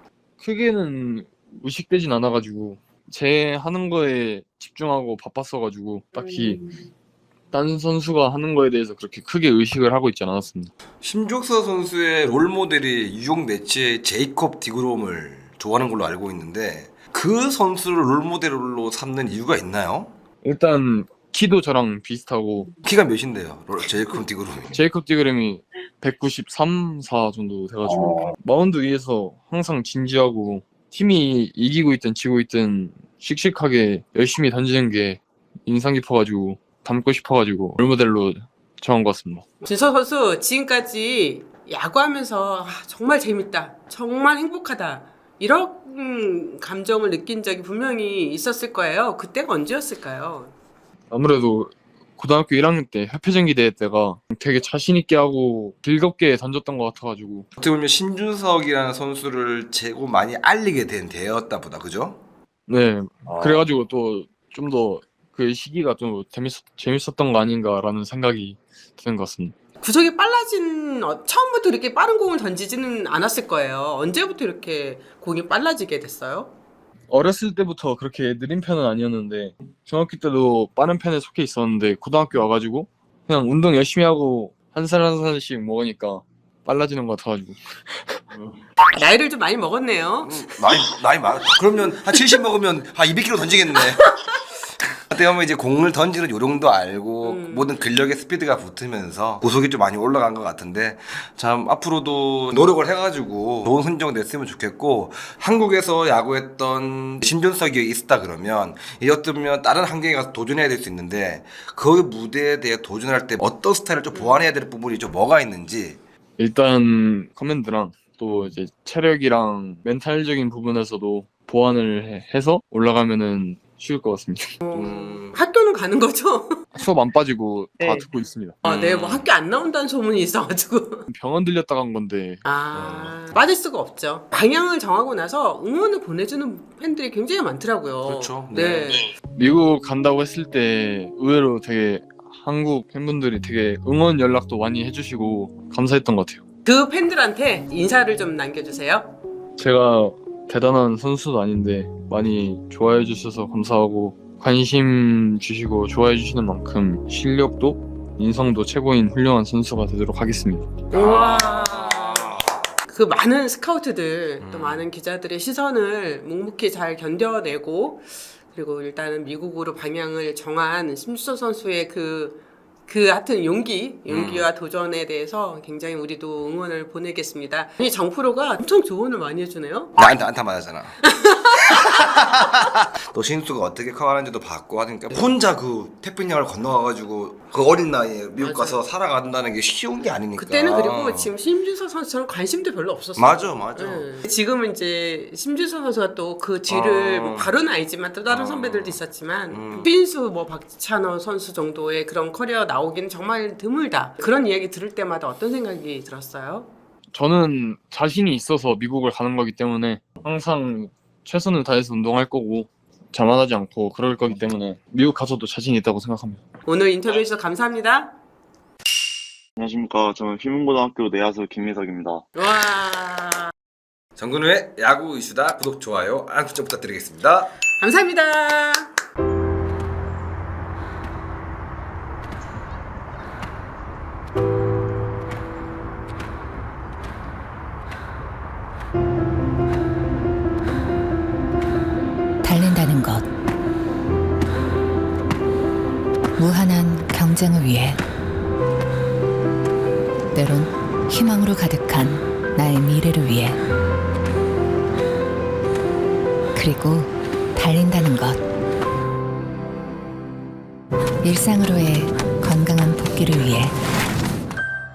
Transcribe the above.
크게는 의식되진 않아가지고 제 하는 거에 집중하고 바빴어가지고 딱히 다른 선수가 하는 거에 대해서 그렇게 크게 의식을 하고 있지 않았습니다. 심족서 선수의 롤 모델이 뉴욕 매치의 제이콥 디그롬을 좋아하는 걸로 알고 있는데 그 선수를 롤 모델로 삼는 이유가 있나요? 일단 키도 저랑 비슷하고 키가 몇인데요? 롤- 제이콥 디그롬이. 제이콥 디그램이 193, 4 정도 돼가지고 마운드 위에서 항상 진지하고 팀이 이기고 있든 지고 있든 씩씩하게 열심히 던지는 게 인상 깊어가지고 닮고 싶어가지고 롤모델로 정한 것 같습니다. 준서 선수 지금까지 야구하면서 아, 정말 재밌다, 정말 행복하다 이런 음, 감정을 느낀 적이 분명히 있었을 거예요. 그때가 언제였을까요? 아무래도 고등학교 1학년 때 협회전기 대회 때가 되게 자신 있게 하고 즐겁게 던졌던 것 같아가지고 어떻게 보면 신준석이라는 선수를 재고 많이 알리게 된 대회였다 보다 그죠? 네 그래가지고 또 좀 더 그 시기가 좀 재밌었, 재밌었던 거 아닌가라는 생각이 드는 것 같습니다. 구속이 빨라진 어, 처음부터 이렇게 빠른 공을 던지지는 않았을 거예요. 언제부터 이렇게 공이 빨라지게 됐어요? 어렸을 때부터 그렇게 느린 편은 아니었는데 중학교 때도 빠른 편에 속해 있었는데 고등학교 와가지고 그냥 운동 열심히 하고 한 살 한 살씩 먹으니까 빨라지는 것 같아가지고 나이를 좀 많이 먹었네요. 음, 나이 나이 많. 그러면 한 70 먹으면 한 200kg 던지겠네. 그때 보면 이제 공을 던지는 요령도 알고 음. 모든 근력의 스피드가 붙으면서 고속이 좀 많이 올라간 것 같은데 참 앞으로도 노력을 해가지고 좋은 흔적 냈으면 좋겠고 한국에서 야구했던 신준석이 있었다 그러면 이었으면 다른 환경에 가서 도전해야 될 수 있는데 그 무대에 대해 도전할 때 어떤 스타일을 좀 보완해야 될 부분이 좀 뭐가 있는지 일단 커맨드랑 또 이제 체력이랑 멘탈적인 부분에서도 보완을 해- 해서 올라가면은 쉬울 것 같습니다. 음, 학교는 가는 거죠? 수업 안 빠지고 다 네. 듣고 있습니다. 아, 네, 뭐 음. 학교 안 나온다는 소문이 있어가지고. 병원 들렸다 간 건데 아, 빠질 수가 없죠. 방향을 정하고 나서 응원을 보내주는 팬들이 굉장히 많더라고요. 그렇죠. 네. 네. 미국 간다고 했을 때 의외로 되게 한국 팬분들이 되게 응원 연락도 많이 해주시고 감사했던 것 같아요. 그 팬들한테 인사를 좀 남겨주세요. 제가 대단한 선수도 아닌데 많이 좋아해 주셔서 감사하고 관심 주시고 좋아해 주시는 만큼 실력도 인성도 최고인 훌륭한 선수가 되도록 하겠습니다. 우와. 그 많은 스카우트들 또 음. 많은 기자들의 시선을 묵묵히 잘 견뎌내고 그리고 일단은 미국으로 방향을 정한 심수서 선수의 그, 그 하여튼 용기, 용기와 도전에 대해서 굉장히 우리도 응원을 보내겠습니다. 이 정프로가 엄청 조언을 많이 해주네요. 나한테 안타 맞았잖아. 또 신수가 어떻게 커가는지도 봤고 하니까 혼자 그 태평양을 건너가가지고 그 어린 나이에 미국. 가서 살아간다는 게 쉬운 게 아니니까. 그때는 그리고 지금 심주서 선수처럼 관심도 별로 없었어요. 맞아 맞아. 네. 지금은 이제 심주서 선수가 또 그 뒤를 어. 뭐 바로는 아니지만 또 다른 어. 선배들도 있었지만 음. 빈수 뭐 박찬호 선수 정도의 그런 커리어 나오기는 정말 드물다. 그런 이야기 들을 때마다 어떤 생각이 들었어요? 저는 자신이 있어서 미국을 가는 거기 때문에 항상 최선을 다해서 운동할 거고 자만하지 않고 그럴 거기 때문에 미국 가서도 자신 있다고 생각합니다. 오늘 인터뷰 해 주셔서 감사합니다. 안녕하십니까. 저는 휘문고등학교 내야수 김민석입니다. 와 정근우의 야구 이슈다 구독 좋아요 알람 설정 부탁드리겠습니다. 감사합니다. 무한한 경쟁을 위해. 때론 희망으로 가득한 나의 미래를 위해. 그리고 달린다는 것. 일상으로의 건강한 복귀를 위해.